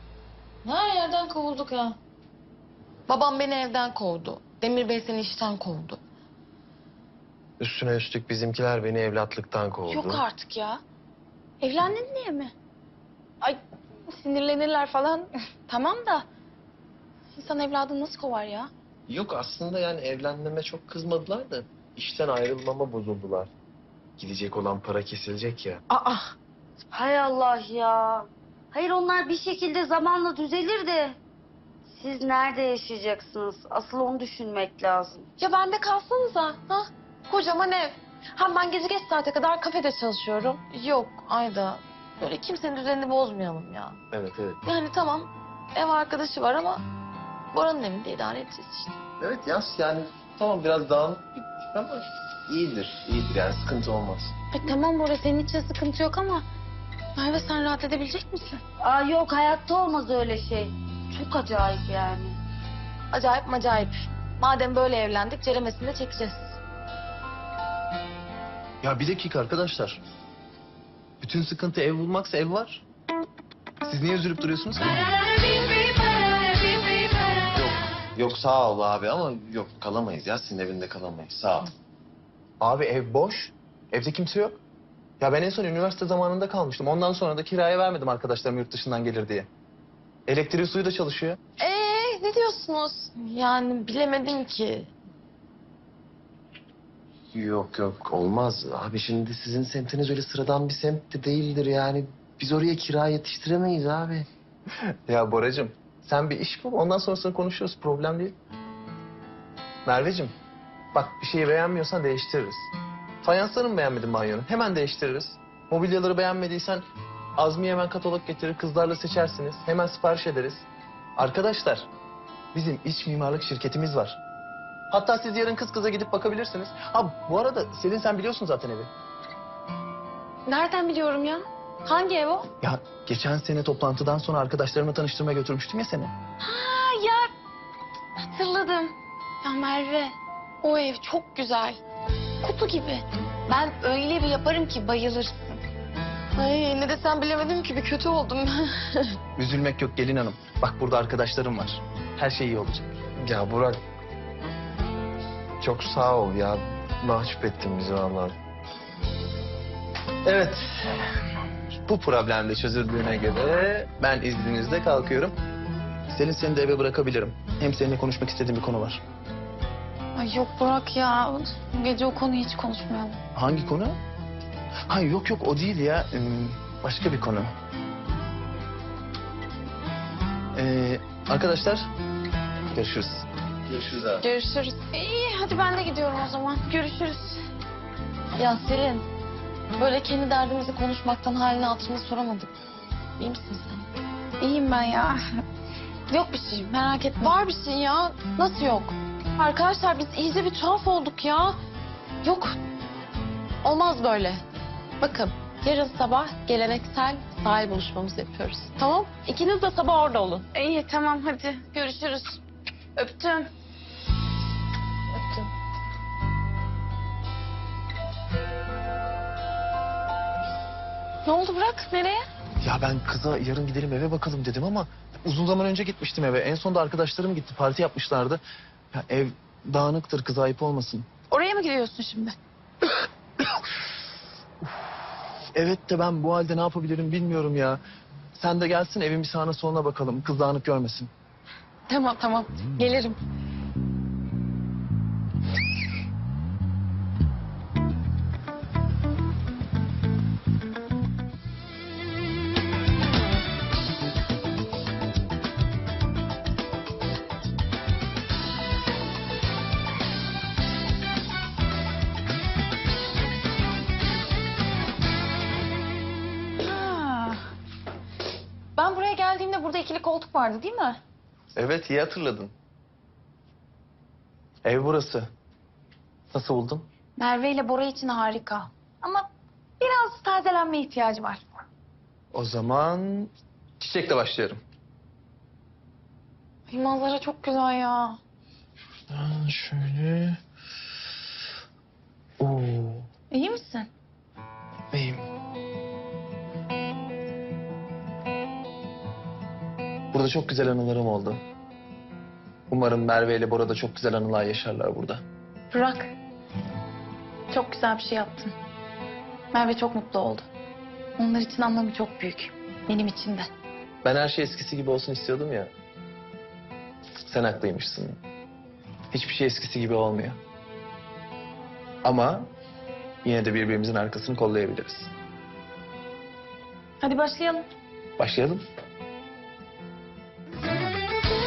Her yerden kovulduk ha. Babam beni evden kovdu. Demir Bey seni işten kovdu. Üstüne üstlük bizimkiler beni evlatlıktan kovdu. Yok artık ya. Evlendin diye mi? Ay sinirlenirler falan. tamam da insan evladını nasıl kovar ya? Yok aslında yani evlenmeme çok kızmadılar da işten ayrılmama bozuldular. Gidecek olan para kesilecek ya. Aa, Hay Allah ya. Hayır onlar bir şekilde zamanla düzelir de siz nerede yaşayacaksınız? Asıl onu düşünmek lazım. ya bende kalsanıza. Ha? Kocaman ev. Hem ben gece geç saate kadar kafede çalışıyorum. Yok Ayda. Böyle kimsenin düzenini bozmayalım ya. Evet evet. Yani tamam ev arkadaşı var ama Bora'nın evinde idare edeceğiz işte. Evet yaz yani tamam biraz dağınık bir ama iyidir. iyidir yani sıkıntı olmaz. E, tamam Bora senin için sıkıntı yok ama Merve sen rahat edebilecek misin? Aa yok hayatta olmaz öyle şey. Çok acayip yani. Acayip macayip. Madem böyle evlendik ceremesini de çekeceğiz. Ya bir dakika arkadaşlar. Bütün sıkıntı ev bulmaksa ev var. Siz niye üzülüp duruyorsunuz? Yok, yok sağ ol abi ama yok kalamayız ya senin evinde kalamayız sağ ol. Abi ev boş. Evde kimse yok. Ya ben en son üniversite zamanında kalmıştım. Ondan sonra da kiraya vermedim arkadaşlarım yurt dışından gelir diye. Elektriği suyu da çalışıyor. Ee ne diyorsunuz? Yani bilemedim ki. Yok yok olmaz abi şimdi sizin semtiniz öyle sıradan bir semt de değildir yani. Biz oraya kira yetiştiremeyiz abi. Ya Boracığım sen bir iş bul ondan sonrasını konuşuyoruz. Problem değil. Merveciğim bak bir şeyi beğenmiyorsan değiştiririz. Fayansları mı beğenmedin banyonu? Hemen değiştiririz. Mobilyaları beğenmediysen Azmi'ye hemen katalog getirir kızlarla seçersiniz. Hemen sipariş ederiz. Arkadaşlar bizim iç mimarlık şirketimiz var. Hatta siz yarın kız kıza gidip bakabilirsiniz. Ha bu arada Selin sen biliyorsun zaten evi. Nereden biliyorum ya? Hangi ev o? Ya geçen sene toplantıdan sonra arkadaşlarımla tanıştırmaya götürmüştüm ya seni. Ha ya hatırladım. Ya Merve o ev çok güzel. Kutu gibi. Ben öyle bir yaparım ki bayılırsın. Ay ne desem bilemedim ki bir kötü oldum. Üzülmek yok gelin hanım. Bak burada arkadaşlarım var. Her şey iyi olacak. Ya Burak çok sağ ol ya. Mahcup ettin bizi vallahi. Evet. Bu problem de çözüldüğüne göre ben izninizle kalkıyorum. Selin seni de eve bırakabilirim. Hem seninle konuşmak istediğim bir konu var. Ay yok Burak ya. Bu gece o konuyu hiç konuşmayalım. Hangi konu? Ha yok yok o değil ya. Hmm, Başka bir konu. Ee, arkadaşlar görüşürüz. Görüşürüz abi. Görüşürüz. İyi hadi ben de gidiyorum o zaman. Görüşürüz. ya Selin böyle kendi derdimizi konuşmaktan halini hatırını soramadık. İyi misin sen? İyiyim ben ya. Yok bir şey merak etme. Var bir şey ya. Nasıl yok? Arkadaşlar biz iyice bir tuhaf olduk ya. Yok. Olmaz böyle. Bakın yarın sabah geleneksel sahil buluşmamızı yapıyoruz. Tamam? İkiniz de sabah orada olun. İyi tamam hadi görüşürüz. Öptüm. Öptüm. Ne oldu Burak? Nereye? Ya ben kıza yarın gidelim eve bakalım dedim ama uzun zaman önce gitmiştim eve. En son da arkadaşlarım gitti parti yapmışlardı. Ya ev dağınıktır kıza ayıp olmasın. Oraya mı gidiyorsun şimdi? Evet de ben bu halde ne yapabilirim bilmiyorum ya. Sen de gelsin evin bir sağına soluna bakalım. Kız dağınık görmesin. Tamam tamam gelirim. Geldiğimde burada ikili koltuk vardı değil mi? Evet iyi hatırladın. Ev burası. Nasıl buldun? Merve ile Bora için harika. Ama biraz tazelenme ihtiyacı var. O zaman çiçekle başlayalım. Ay, manzara çok güzel ya. Aa, şöyle. Oo, İyi misin? beyim. Burada çok güzel anılarım oldu. Umarım Merve ile Bora da çok güzel anılar yaşarlar burada. Burak. Çok güzel bir şey yaptın. Merve çok mutlu oldu. Onlar için anlamı çok büyük. Benim için de. Ben her şey eskisi gibi olsun istiyordum ya. Sen haklıymışsın. Hiçbir şey eskisi gibi olmuyor. Ama yine de birbirimizin arkasını kollayabiliriz. Hadi başlayalım. Başlayalım.